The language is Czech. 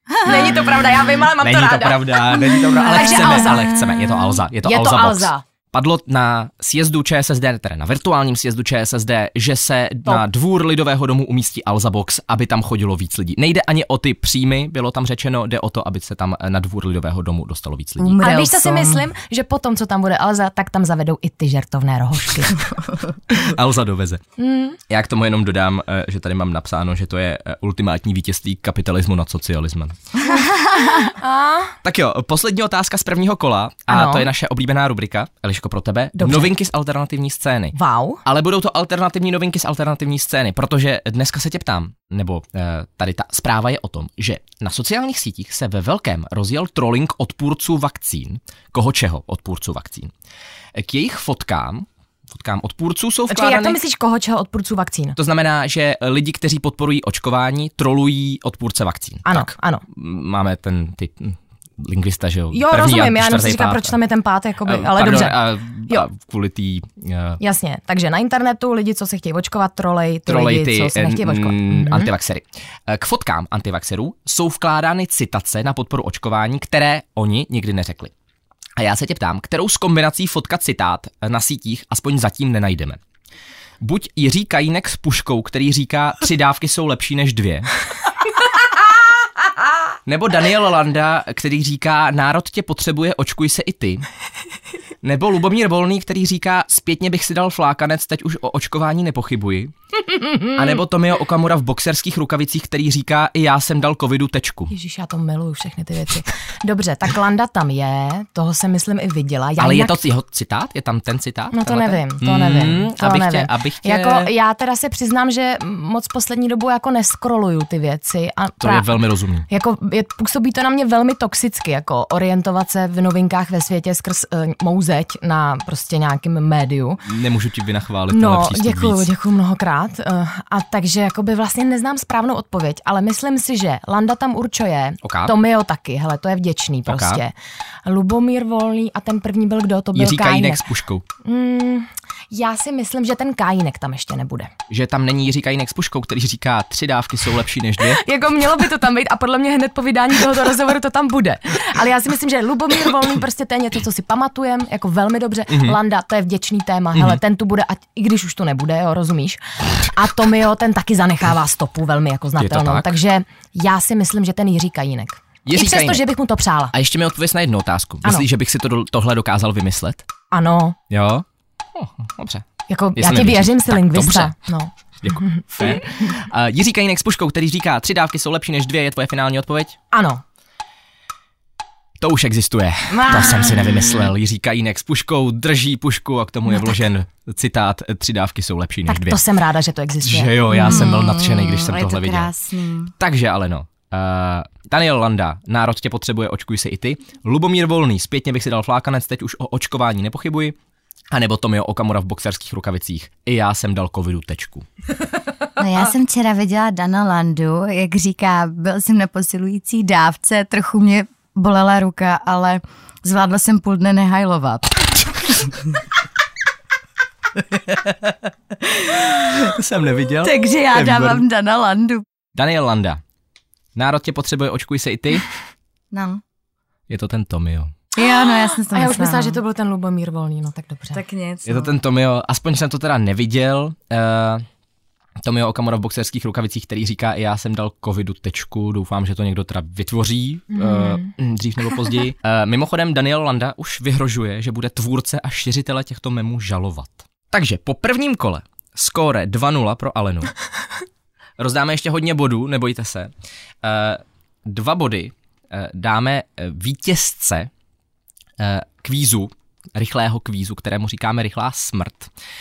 Není to pravda, já vím, ale mám není to pravda, není to pravda, ale Takže chceme, Alza. ale chceme. Je to Alza, je to Je to Alza box. Alza. Padlo na sjezdu ČSSD, teda na virtuálním sjezdu ČSSD, že se Top. na dvůr Lidového domu umístí Alza Box, aby tam chodilo víc lidí. Nejde ani o ty příjmy, bylo tam řečeno, jde o to, aby se tam eh, na dvůr Lidového domu dostalo víc lidí. A Umrel víš, co si jsem. myslím? Že potom, co tam bude Alza, tak tam zavedou i ty žertovné rohošky. Alza doveze. Já k tomu jenom dodám, eh, že tady mám napsáno, že to je eh, ultimátní vítězství kapitalismu nad socialismem. tak jo, poslední otázka z prvního kola a Ano. to je naše oblíbená rubrika, Eliško pro tebe, Dobře. novinky z alternativní scény. Wow. Ale budou to alternativní novinky z alternativní scény, protože dneska se tě ptám, nebo eh, tady ta zpráva je o tom, že na sociálních sítích se ve velkém rozjel trolling odpůrců vakcín. Koho čeho odpůrců vakcín? K jejich fotkám, fotkám odpůrců jsou Počkej, vkládány... jak to myslíš, koho čeho odpůrců vakcín? To znamená, že lidi, kteří podporují očkování, trolují odpůrce vakcín. Ano, Tak. ano. M- Máme ten ty hm, lingvista, že jo? Jo, první a rozumím, já jenom si čtvrtý, říkám, pátý. proč tam je ten pát, jakoby, Eh, ale Pardon, dobře. A, Jo. a kvůli tý, uh, Jasně, takže na internetu lidi, co se chtějí očkovat, trolej, ty trolej lidi, ty co se nechtějí eh, očkovat. Mhm. mm, antivaxery. Eh, K fotkám antivaxerů jsou vkládány citace na podporu očkování, které oni nikdy neřekli. A já se tě ptám, kterou z kombinací fotka citát eh, na sítích aspoň zatím nenajdeme? Buď Jiří Kajínek s puškou, který říká, tři dávky jsou lepší než dvě. Nebo Daniel Landa, který říká, národ tě potřebuje, očkuj se i ty. Nebo Lubomír Volný, který říká, zpětně bych si dal flákanec, teď už o očkování nepochybuji. A nebo Tomio Okamura v boxerských rukavicích, který říká, i já jsem dal covidu tečku. Ježíš, já to miluju, všechny ty věci. Dobře, tak Landa tam je, toho jsem myslím i viděla. Já Ale je jinak to jeho citát? Je tam ten citát? No to Tenhle ten? nevím, to nevím, to abych nevím. Tě, abych tě... Jako já teda se přiznám, že moc poslední dobu jako neskroluju ty věci. A To je velmi rozumný. Jako je, působí to na mě velmi toxicky, jako orientovat se v novinkách ve světě skrz uh, mou zeď na prostě nějakým médiu. Nemůžu ti vynachválit tenhle No, přístup děkuju, víc. děkuju mnohokrát. Uh, a takže jakoby vlastně neznám správnou odpověď, ale myslím si, že Landa tam určuje, Ok. Tomio taky, hele, to je vděčný prostě. Lubomír Volný a ten první byl kdo? To byl Jiří Kajínek. Kajínek s puškou. Mm, já si myslím, že ten Kajínek tam ještě nebude. Že tam není Jiří Kajínek s puškou, který říká, tři dávky jsou lepší než dvě. Jako mělo by to tam být a podle mě hned po vydání tohoto rozhovoru to tam bude. Ale já si myslím, že Lubomír Volný prostě to je něco, co si pamatujem, jako velmi dobře. Mhm. Mm-hmm. Landa, to je vděčný téma, mm-hmm. hele, ten tu bude, ať, i když už tu nebude, jo, rozumíš? A Tomio, ten taky zanechává stopu velmi jako znatelnou, tak? tak? takže já si myslím, že ten Jiří Kajínek. Jiří I přesto, Kajínek. že bych mu to přála. A ještě mi odpověz na jednu otázku. Ano. Myslíš, že bych si to, do- tohle dokázal vymyslet? Ano, Jo. Oh, dobře. jako já Jestli ti nevěří. věřím, si Tak lingvista. dobře. No. Děkuji. Fair. Uh, Jiří Kajínek s puškou, který říká, tři dávky jsou lepší než dvě, je tvoje finální odpověď? Ano, To už existuje. To jsem si nevymyslel. Jiří Kajínek s puškou drží pušku a k tomu je vložen citát, tři dávky jsou lepší než No tak dvě. to Hmm, jsem ráda, že to existuje. Že jo, já jsem byl nadšený, když jsem Ale je tohle to viděl. krásný. Takže Aleno, uh, Daniel Landa, národ tě potřebuje, očkuj se i ty. Lubomír Volný, zpětně bych si dal flákanec, teď už o očkování nepochybuji. A nebo Tomio Okamura v boxerských rukavicích. I já jsem dal covidu tečku. No já jsem včera viděla Dana Landu, jak říká, byl jsem na posilující dávce, trochu mě bolela ruka, ale zvládla jsem půl dne nehajlovat. To jsem neviděl. Takže já dávám Dana Landu. Daniel Landa, národ tě potřebuje, očkuj se i ty. No. Je to ten Tomio. Jo, no já jsem to A já už myslela, že to byl ten Lubomír Volný, no tak dobře. Tak nic. Je to ten Tomio, aspoň jsem to teda neviděl. Uh, Tomio Okamura v boxerských rukavicích, který říká, já jsem dal covidu tečku, doufám, že to někdo teda vytvoří mm. uh, dřív nebo později. uh, mimochodem Daniel Landa už vyhrožuje, že bude tvůrce a šiřitele těchto memů žalovat. Takže po prvním kole skóre 2-0 pro Alenu. Rozdáme ještě hodně bodů, nebojte se. Uh, dva body uh, dáme eh, vítězce uh, kvízu, rychlého kvízu, kterému říkáme rychlá smrt.